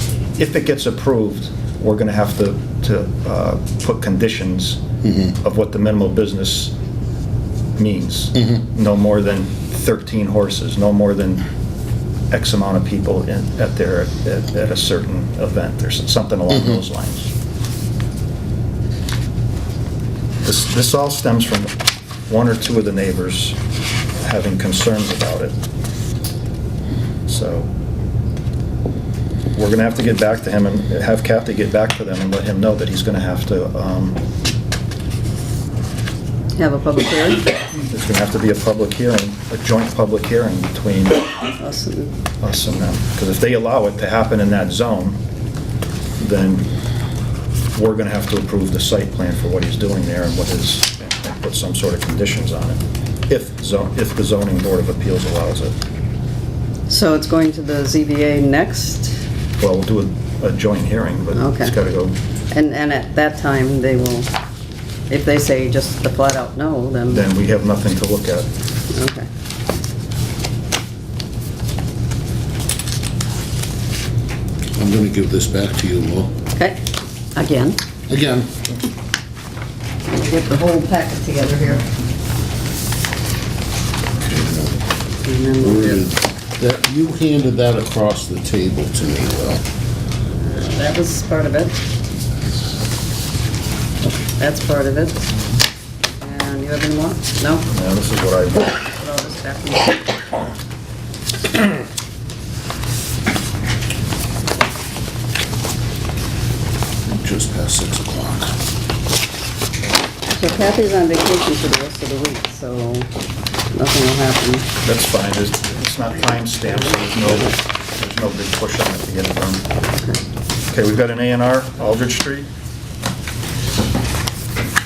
If it gets approved, we're going to have to, to uh, put conditions of what the minimal business means. No more than 13 horses, no more than X amount of people in, at their, at at a certain event, or something along those lines. This, this all stems from one or two of the neighbors having concerns about it. So, we're gonna have to get back to him and have Kathy get back to them and let him know that he's gonna have to, um, Have a public hearing? there's gonna have to be a public hearing, a joint public hearing between Awesome. us and them. Because if they allow it to happen in that zone, then we're gonna have to approve the site plan for what he's doing there and what is, and put some sort of conditions on it, if zone, if the zoning board of appeals allows it. So it's going to the ZBA next, Well, we'll do a, a joint hearing, but it's Okay. gotta go, and, and at that time, they will, if they say just the flat out no, then, then we have nothing to look at. okay. I'm going to give this back to you, Lou. Okay, again, Again, we'll get the whole packet together here. And then we'll worded, do- that you handed that across the table to me, Lou. that was part of it. That's part of it. And you have any more? No? Now, this is what I, Put all this back in. just past 6 o'clock. So Kathy's on vacation for the rest of the week, so nothing will happen. that's fine, it's, it's not timestamped, so there's no, there's no big push on it to get it done. Okay, we've got an A and R, Aldridge Street.